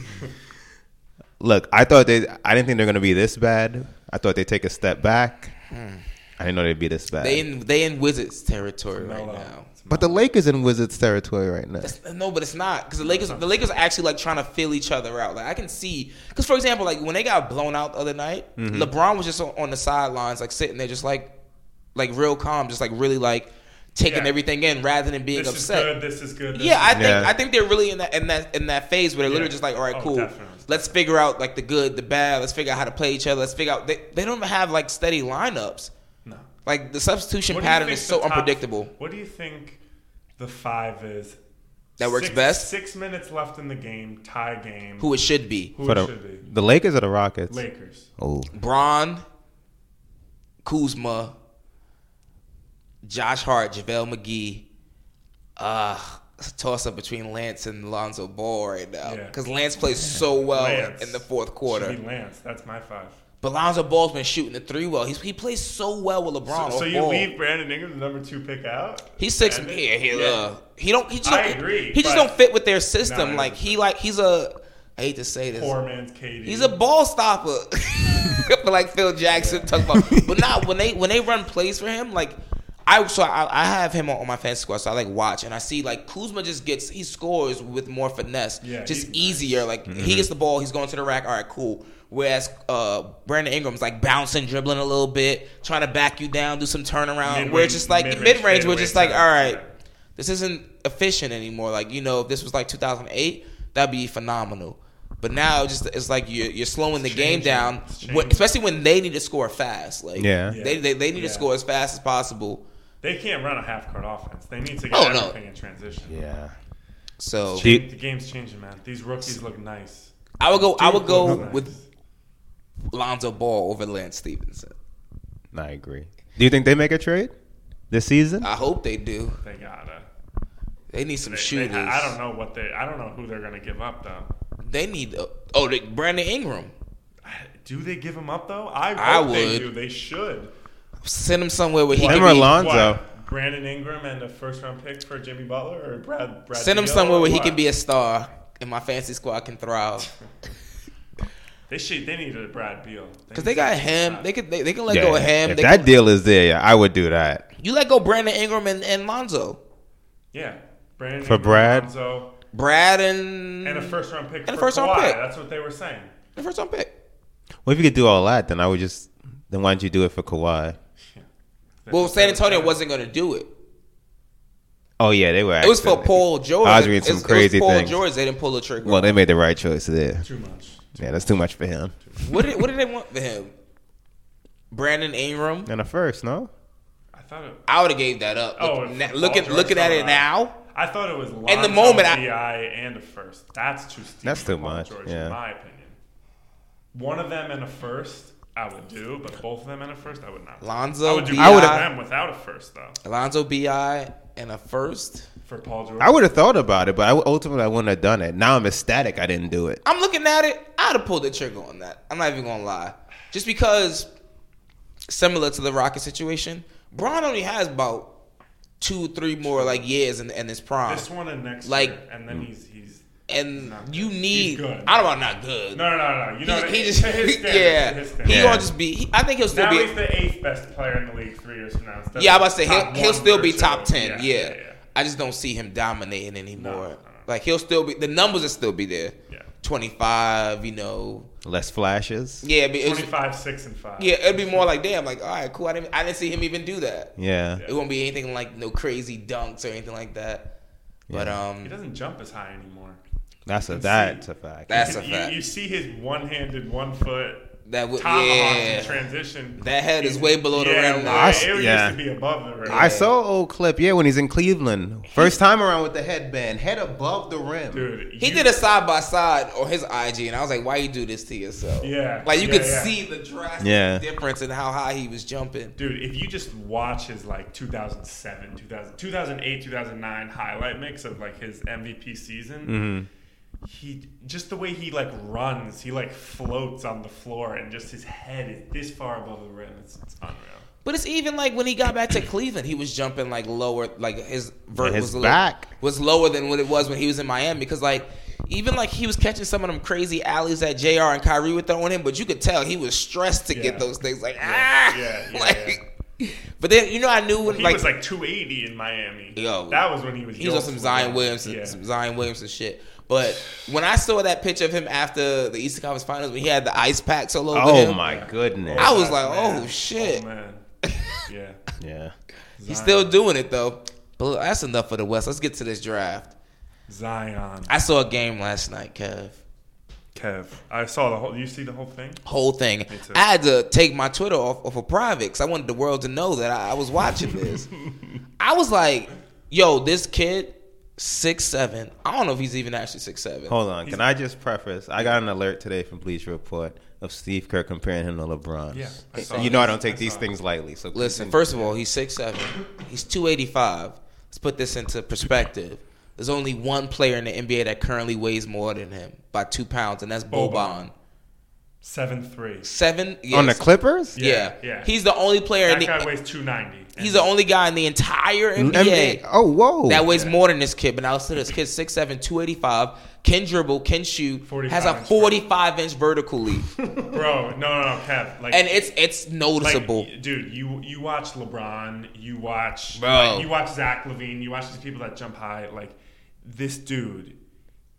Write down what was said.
Look, I thought they. I didn't think they're gonna be this bad. I thought they'd take a step back. I didn't know they'd be this bad. They in they in Wizards territory right Mellow. now. but the Lakers in Wizards territory right now. No, but it's not because the Lakers the Lakers are actually like trying to fill each other out. Like I can see because for example, like when they got blown out the other night, Mm-hmm. LeBron was just on, on the sidelines, like sitting there, just like like real calm, just like really like taking Yeah. everything in rather than being This is upset. good. This is good. This Yeah, I is think Yeah. I think they're really in that in that in that phase where they're literally Yeah. just like, all right, Oh, cool. definitely. Let's figure out like the good, the bad. Let's figure out how to play each other. Let's figure out they, they don't have like steady lineups. No. Like the substitution What do you pattern think is the so top- unpredictable. What do you think the five is? That works Six- best? Six minutes left in the game, tie game. Who it should be? Who For it the, should be? the Lakers or the Rockets? Lakers. Oh, Braun, Kuzma, Josh Hart, JaVale McGee. Uh it's a toss up between Lance and Lonzo Ball right now Yeah. because Lance plays so well Lance. in the fourth quarter. Should be Lance. That's my five. But Lonzo Ball's been shooting the three well. He's, he plays so well with So, LeBron. so off you ball. leave Brandon Ingram the number two pick out? He's six. And- Yeah, Oh, he, Uh, he don't. He just I don't, agree, He just but- don't fit with their No, I system. don't. like he like he's a. I hate to say this. Poor man's KD. He's a ball stopper. But like Phil Jackson talking about. But now when they when they run plays for him, like I so I, I have him on, on my fantasy squad, so I like watch and I see like Kuzma just gets he scores with more finesse. Yeah, just he's Mm-hmm. easier. Like he gets the ball, he's going to the rack, all right, cool. Whereas uh, Brandon Ingram's like bouncing, dribbling a little bit, trying to back you down, do some turnaround. where it's just like Mid-range, mid range, we're fadeaway just like, all time. right, this isn't efficient anymore. Like you know, if this was like 2008, that'd be phenomenal. But now, it's just it's like you're, you're slowing the game changing. down, It's when, changing. especially when they need to score fast. Like Yeah. they they, they need Yeah. to score as fast as possible. They can't run a half court offense. They need to get Oh, no. everything in transition. yeah. So Do The you, game's changing, man. These rookies look nice. I would go I Dude would go looks nice. with Lonzo Ball over Lance Stevenson. I agree. Do you think they make a trade this season? I hope they do. They gotta. They need some They, shooters. They, I I don't know what they. I don't know who they're gonna give up though. They need uh, oh they, Brandon Ingram. Do they give him up though? I, I hope They would. do. They should. Send him somewhere where he Him can or be- Lonzo? What? Brandon Ingram and a first round pick for Jimmy Butler or Brad. Brad send him Beal somewhere or where he what? can be a star, and my fancy squad can thrive. They should. They need a Brad Beal Cause they got him. They could they, they can let go of him. If They that can- deal is there, yeah, I would do that. you let go Brandon Ingram and, and Lonzo, Yeah, Brandon For Ingram, Brad? Lonzo, Brad and and a first round pick Mm. And a for first round Kawhi. pick. That's what they were saying. the first round pick. Well, if you could do all that, then I would just. Then why don't you do it for Kawhi? That's Well, what San they were Antonio saying. wasn't gonna do it. Oh yeah, they were. It was for actually- Paul George. I was reading It some crazy it was Paul things. George. They didn't pull the trigger. Well, they made the right choice there. too much. Yeah, that's too much for him. what did what did they want for him? Brandon Ingram. And a first, no. I thought it. I would have gave that up. Oh, Look- if na- Paul looking George looking at it come now, I thought it was Lonzo, In the moment, I- Bi and a first. That's too steep. That's for too Paul much, George, yeah. in my opinion. One of them and a first, I would do, but both of them and a first, I would not. Lonzo, I would do B.I. both of them without a first though Alonzo Bi and a first. for Paul George. I would have thought about it, but I would, ultimately I wouldn't have done it. Now I'm ecstatic I didn't do it. I'm looking at it. I'd have pulled the trigger on that. I'm not even gonna lie, just because similar to the Rocket situation, Braun only has about two, three more like years in, in his prime. This one and next Like- year, and Mm. then he's he's and Not good. you He's need. good. I don't want not good. no no no no. You know He, what I he mean? just To his standards, yeah. to his He standards. gonna just be. He, I think he'll still Now be. he's the eighth best player in the league three years from now. It's yeah, I'm about to say definitely he'll, top he'll one still be versus- top ten. Yeah, yeah, yeah. I just don't see him dominating anymore. No, no, no. Like he'll still be. The numbers will still be there. Yeah. Twenty five. You know. Less flashes. Yeah. But it was, 25, 6, and 5. yeah. It'd be more like damn. Like all right, cool. I didn't. I didn't see him even do that. Yeah. It won't be anything like no crazy dunks or anything like that. But He um, doesn't jump as high anymore. That's a that's a fact. That's- you, a you- fact. You, see his one handed, one foot That would Tomahawks yeah. in transition. That head is way below the yeah, rim now. way- I s- It yeah. used to be above the rim. I saw old clip, yeah, when he's in Cleveland. First time around with the headband, head above the rim. Dude, He you- did a side by side on his IG, and I was like, "Why you do this to yourself?" Yeah, like you yeah, could yeah. see the drastic Yeah. difference in how high he was jumping. Dude, if you just watch his like 2007, 2000, 2008, 2009 highlight mix of like his MVP season, Mm-hmm. he just the way he like runs, he like floats on the floor, and just his head is this far above the rim. It's, it's unreal. But it's even like when he got back to Cleveland, he was jumping like lower, like his vert His was lo- back. was lower than what it was when he was in Miami. Because like even like he was catching some of them crazy alleys that Jr. and Kyrie were throwing him, but you could tell he was stressed to Yeah. get those things. Like ah, yeah, yeah, like. But then you know I knew when He like, was like 280 in Miami. Yo. that was when he was. He was on some yours. Zion Williamson, Yeah. some Zion Williamson shit. But when I saw that picture of him after the Eastern Conference Finals, when he had the ice packs all over him, Oh my goodness. I was like, Man. oh shit. Oh, man. Yeah. yeah. He's still doing it though. But that's enough for the West. Let's get to this draft. Zion. I saw a game last night, Kev. Kev. I saw the whole. You see the whole thing? Whole thing. too. I had to take my Twitter off, off of private because I wanted the world to know that I, I was watching this. I was like, yo, this kid, six seven. I don't know if he's even actually six seven. Hold on. Can I just preface? I got an alert today from Bleacher Report of Steve Kerr comparing him to LeBron. Yeah, I saw you it. know I don't take these things lightly. So Listen, continue. first of all, he's six seven. He's two eighty five. Let's put this into perspective. There's only one player in the NBA that currently weighs more than him by two pounds, and that's Boban. Boban. Seven three. Seven yes. on the Clippers, Yeah. Yeah, yeah. He's the only player in That the guy weighs 290. and he's the only guy in the entire NBA NBA. Oh whoa, that weighs more than this kid. But now listen to this kid, 6'7", 285, can dribble, can shoot, 45 has a inch forty five inch vertical leap. Bro, no, no, no, Kev. Like, and it's it's like, noticeable. dude. You you watch LeBron, you watch, Bro. like, you watch Zach Levine, you watch these people that jump high. Like this dude,